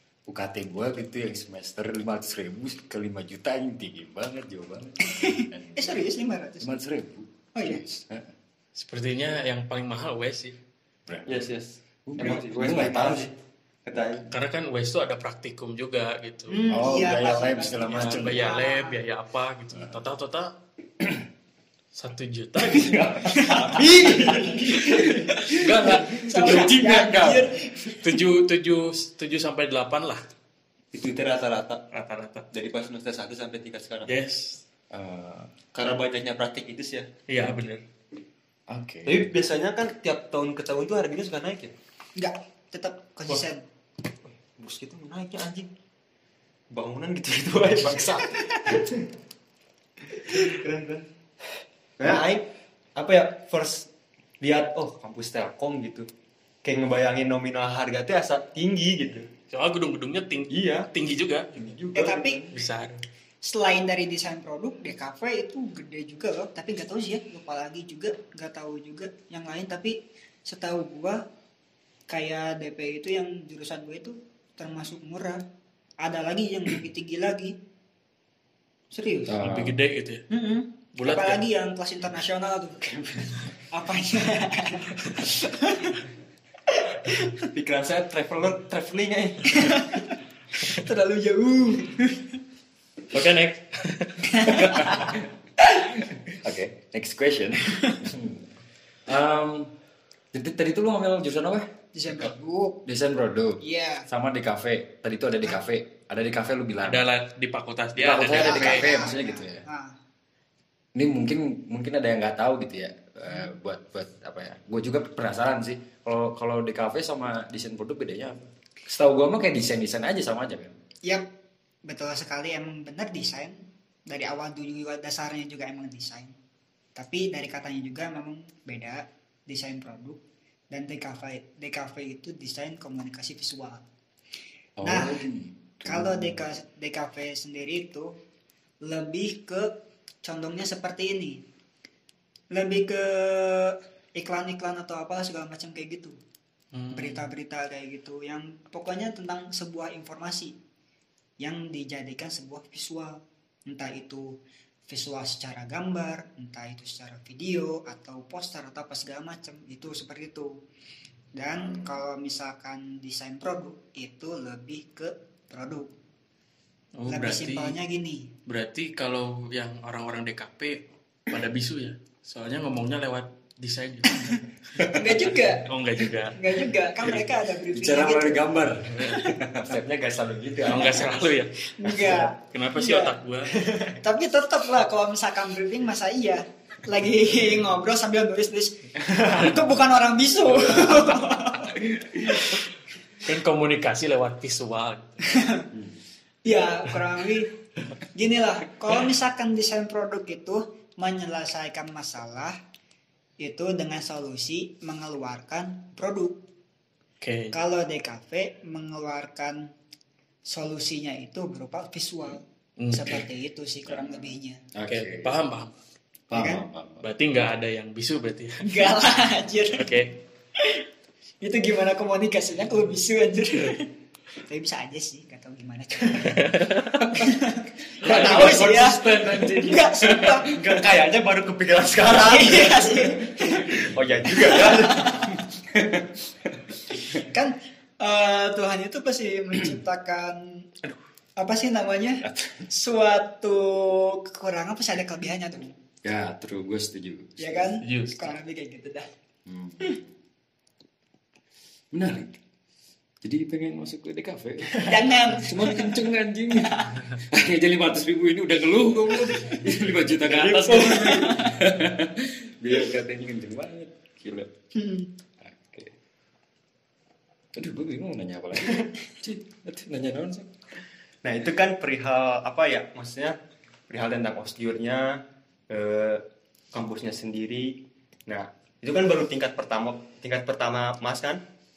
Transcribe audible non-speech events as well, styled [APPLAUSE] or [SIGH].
UKT gue gitu yang semester lima ratus ribu ke lima juta ini tinggi banget jauh banget. eh serius 500 Lima ratus ribu. oh iya Sepertinya yang paling mahal WES sih. Berapa? yes yes Gue emang gue nggak tahu sih. kata Aing Karena kan WES itu ada praktikum juga gitu. Hmm, Oh, iya, biaya lab segala macam. biaya lab, biaya apa gitu. Total total satu juta [LAUGHS] gitu. Enggak enggak. Tujuh enggak. tujuh tujuh tujuh sampai delapan lah itu itu rata-rata rata-rata. dari pas semester 1 sampai tingkat sekarang Yes. Eh, karena banyaknya praktik itu sih ya Iya benar. Oke. tapi biasanya kan tiap tahun ke tahun itu harganya suka naik ya enggak tetap konsisten bus gitu naiknya anjing bangunan gitu gitu aja bangsa [LAUGHS] keren keren nah Aing apa ya first lihat oh kampus Telkom gitu. Kayak ngebayangin nominal harga tuh asa tinggi gitu. Soal gedung-gedungnya tinggi, iya. tinggi juga, tinggi juga eh tapi besar. selain dari desain produk DKV itu gede juga loh. Tapi nggak tahu sih ya lupa lagi juga nggak tahu juga yang lain. Tapi setahu gua kayak DP itu yang jurusan gue itu termasuk murah. Ada lagi yang lebih tinggi lagi. Serius. Lebih gede gitu ya. Mm-mm. Bulat apalagi yang kelas internasional tuh [LAUGHS] apanya [LAUGHS] pikiran saya traveler traveling eh [LAUGHS] terlalu jauh Oke next. Oke, next question. um, jadi tadi tuh lu ngambil jurusan apa? desain produk Desain produk. iya Sama di kafe. Tadi tuh ada di kafe. Ada di kafe lu bilang. Ada di fakultas Di dia fakultasnya ada di kafe. kafe, maksudnya gitu ya. nah, Ini mungkin mungkin ada yang nggak tahu gitu ya. eh, buat buat apa ya? Gue juga penasaran sih. Kalau kalau di kafe sama desain produk bedanya apa? Setahu gue mah kayak desain desain aja sama aja kan. Yap, betul sekali emang benar desain. Dari awal dulu juga dasarnya juga emang desain. Tapi dari katanya juga memang beda desain produk dan DKV DKV itu desain komunikasi visual. Nah, gitu. Kalau DK, DKV sendiri itu lebih ke condongnya seperti ini. Lebih ke iklan-iklan atau apa segala macam kayak gitu. Hmm. berita-berita kayak gitu yang pokoknya tentang sebuah informasi yang dijadikan sebuah visual entah itu visual secara gambar entah itu secara video atau poster atau apa segala macam itu seperti itu dan kalau misalkan desain produk itu lebih ke produk Oh, lebih berarti simpelnya gini berarti kalau yang orang-orang DKP pada bisu ya. Soalnya ngomongnya lewat desain Enggak [LAUGHS] juga. oh enggak juga Enggak juga. Kan mereka ada briefing Bicara gitu. melalui gambar. [LAUGHS] konsepnya gak selalu gitu ya oh enggak selalu ya Enggak. kenapa sih Enggak. otak gua [LAUGHS] Tapi tetap lah kalau misalkan briefing masa iya lagi ngobrol sambil nulis nulis itu bukan orang bisu kan komunikasi lewat visual ya kurang lebih gini lah. Kalau misalkan desain produk itu menyelesaikan masalah itu dengan solusi mengeluarkan produk. Oke. Kalau DKV mengeluarkan solusinya itu berupa visual. Hmm. seperti itu sih kurang lebihnya. Oke paham paham. Paham, Kan? paham, paham. berarti nggak ada yang bisu berarti enggak lah anjir. Oke. Itu gimana komunikasinya kalau bisu anjir [LAUGHS] tapi bisa aja sih gak tahu gimana tuh. Gak tahu sih ya. enggak sumpah. Enggak kayaknya baru kepikiran sekarang. Iya sih. Oh ya juga ya. Kan eh, Tuhan itu pasti menciptakan [CLEARS THROAT] apa sih namanya? Suatu kekurangan pasti ada kelebihannya tuh. Ya, true, gue setuju. ya kan? Setuju. kurang lebih kayak gitu dah. Hmm. Menarik. Jadi pengen masuk ke DKV. jangan Cuma kenceng anjing. Aja 500 ribu ini udah ngeluh gue. 5 juta ke atas. Biar katanya kenceng banget. Gila. Hmm. Oke. Aduh, gue bingung nanya apa lagi. Nanya naon sih? Nah itu kan perihal apa ya maksudnya perihal tentang osjurnya eh, kampusnya sendiri. Nah itu kan baru tingkat pertama tingkat pertama mas kan?